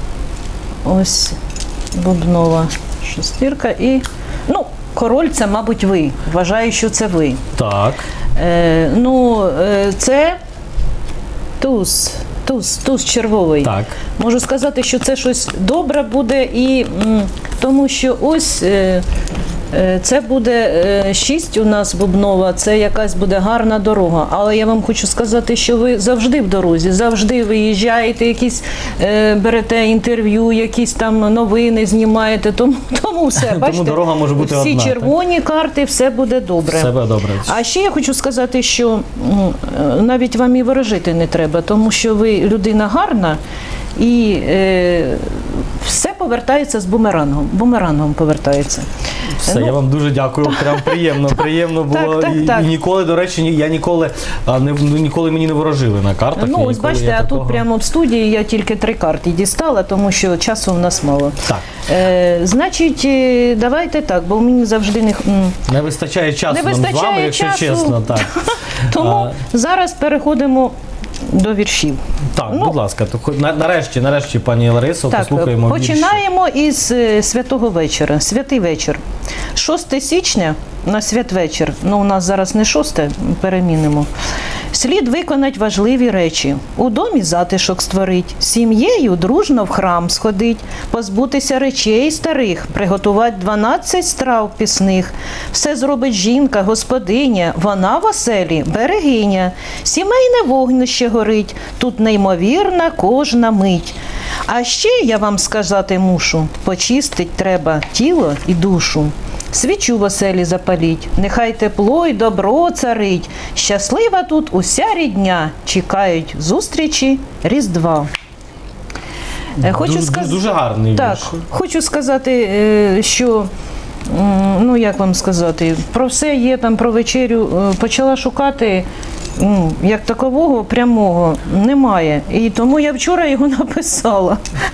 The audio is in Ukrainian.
Ось бубнова шестірка і. Ну, король це, мабуть, ви. Вважаю, що це ви. Так. Е, ну, е, це туз. Туз, туз червовий. Так. Можу сказати, що це щось добре буде, і тому що ось е, це буде е, 6 у нас бубнова, це якась буде гарна дорога. Але я вам хочу сказати, що ви завжди в дорозі, завжди виїжджаєте, якісь е, берете інтерв'ю, якісь там новини знімаєте. Тому, тому все, Тому бачите, дорога може бути всі одна, так? червоні карти, все буде добре. Себе добре. А ще я хочу сказати, що е, навіть вам і ворожити не треба, тому що ви людина гарна і е, все повертається з бумерангом. Бумерангом повертається. Все, Ну, я вам дуже дякую. Прям приємно, приємно було. Так, так, і, так. і ніколи, до речі, ні- я ніколи а, не ну, ніколи мені не ворожили на картах. Ну, ось ніколи бачите, я а такого- тут прямо в студії я тільки три карти дістала, тому що часу в нас мало. Так. Е, значить, е, давайте так, бо мені завжди не х- м, Не вистачає часу Не нам з вами, вистачає якщо часу. чесно. Так. тому А, зараз переходимо до віршів. так, Ну, будь ласка, то на- нарешті, нарешті, пані Ларисо, Так, послухаємо вірші. починаємо із е, святого вечора. Святий вечір. 6 січня на святвечір. Ну, у нас зараз не 6, перемінимо. Слід виконати важливі речі. У домі затишок створить, сім'єю дружно в храм сходить, позбутися речей старих, приготувати 12 страв пісних. Все зробить жінка, господиня, вона в оселі, берегиня. Сімейне вогнище горить, тут неймовірна кожна мить. А ще я вам сказати мушу: почистить треба тіло і душу. Свічу веселі запаліть, нехай тепло й добро царить. Щаслива тут уся рідня, чекають зустрічі Різдва. Е, Хочу дуже, сказ- дуже гарний Так, вірш. хочу сказати, е, що. Ну, як вам сказати, про все є там про вечерю. е, Почала шукати м, як такового прямого немає. І тому я вчора його написала.